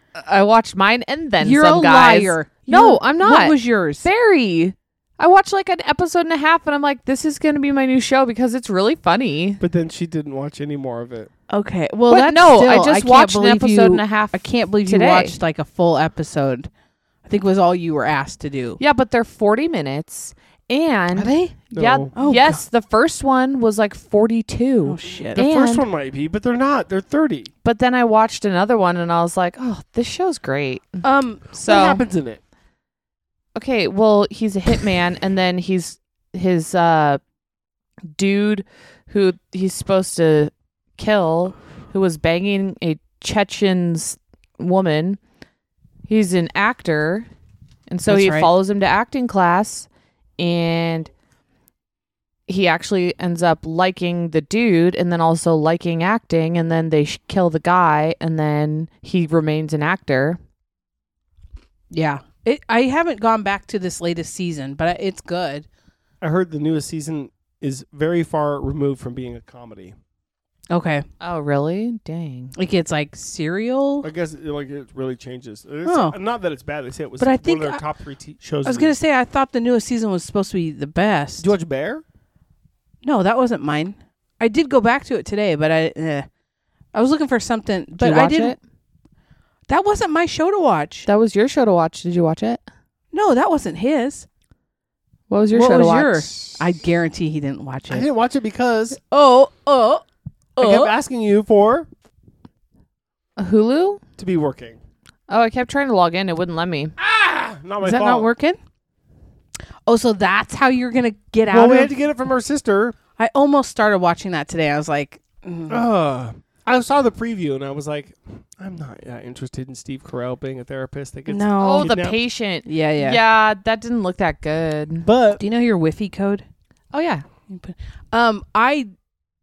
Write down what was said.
I watched mine and then You're some a guys. liar. No, You're- I'm What not. was yours? Barry. I watched like an episode and a half, and I'm like, this is going to be my new show because it's really funny. But then she didn't watch any more of it. Okay. Well But that's no, still- I just can't watched an believe episode you- and a half. I can't believe today. you watched like a full episode. I think was all you were asked to do. Yeah, but they're 40 minutes, and they? yeah, No. Oh, yes, the first one was like 42. Oh shit. The first and- one might be, but they're not. They're thirty. But then I watched another one and I was like, oh, this show's great. Um So, what happens in it? okay, well, he's a hitman and then he's his uh dude who he's supposed to kill who was banging a Chechen's woman. He's an actor. And so That's he right. follows him to acting class and he actually ends up liking the dude and then also liking acting and then they sh- kill the guy and then he remains an actor. Yeah. It, I haven't gone back to this latest season, but it's good. I heard the newest season is very far removed from being a comedy. Okay. Oh, really? Dang. Like it's like serial. I guess it, like it really changes. It's, Oh. Not that it's bad. They say it was But I one think of their I- top three t- shows. I was of the going year. to say, I thought the newest season was supposed to be the best. Did you watch Bear? No, that wasn't mine. I did go back to it today, but I eh. I was looking for something, Did but you I watch didn't. it? That wasn't my show to watch. That was your show to watch. Did you watch it? no, that wasn't his. What was your What show to was watch? yours? I guarantee he didn't watch I it. didn't watch it because Oh, oh, I kept oh. asking you for Hulu? to be working. Oh, I kept trying to log in. It wouldn't let me. Ah, not my Is that fault. not working? Oh, so that's how you're gonna get out Well, we of had to get it from her sister. I almost started watching that today. I was like, mm. Uh, I saw the preview and I was like, I'm not that interested in Steve Carell being a therapist. That gets no. Oh, the Kidnapped. patient. yeah, yeah, Yeah. that didn't look that good. But Do you know your Wi-Fi code? Oh yeah. You put- Um, I,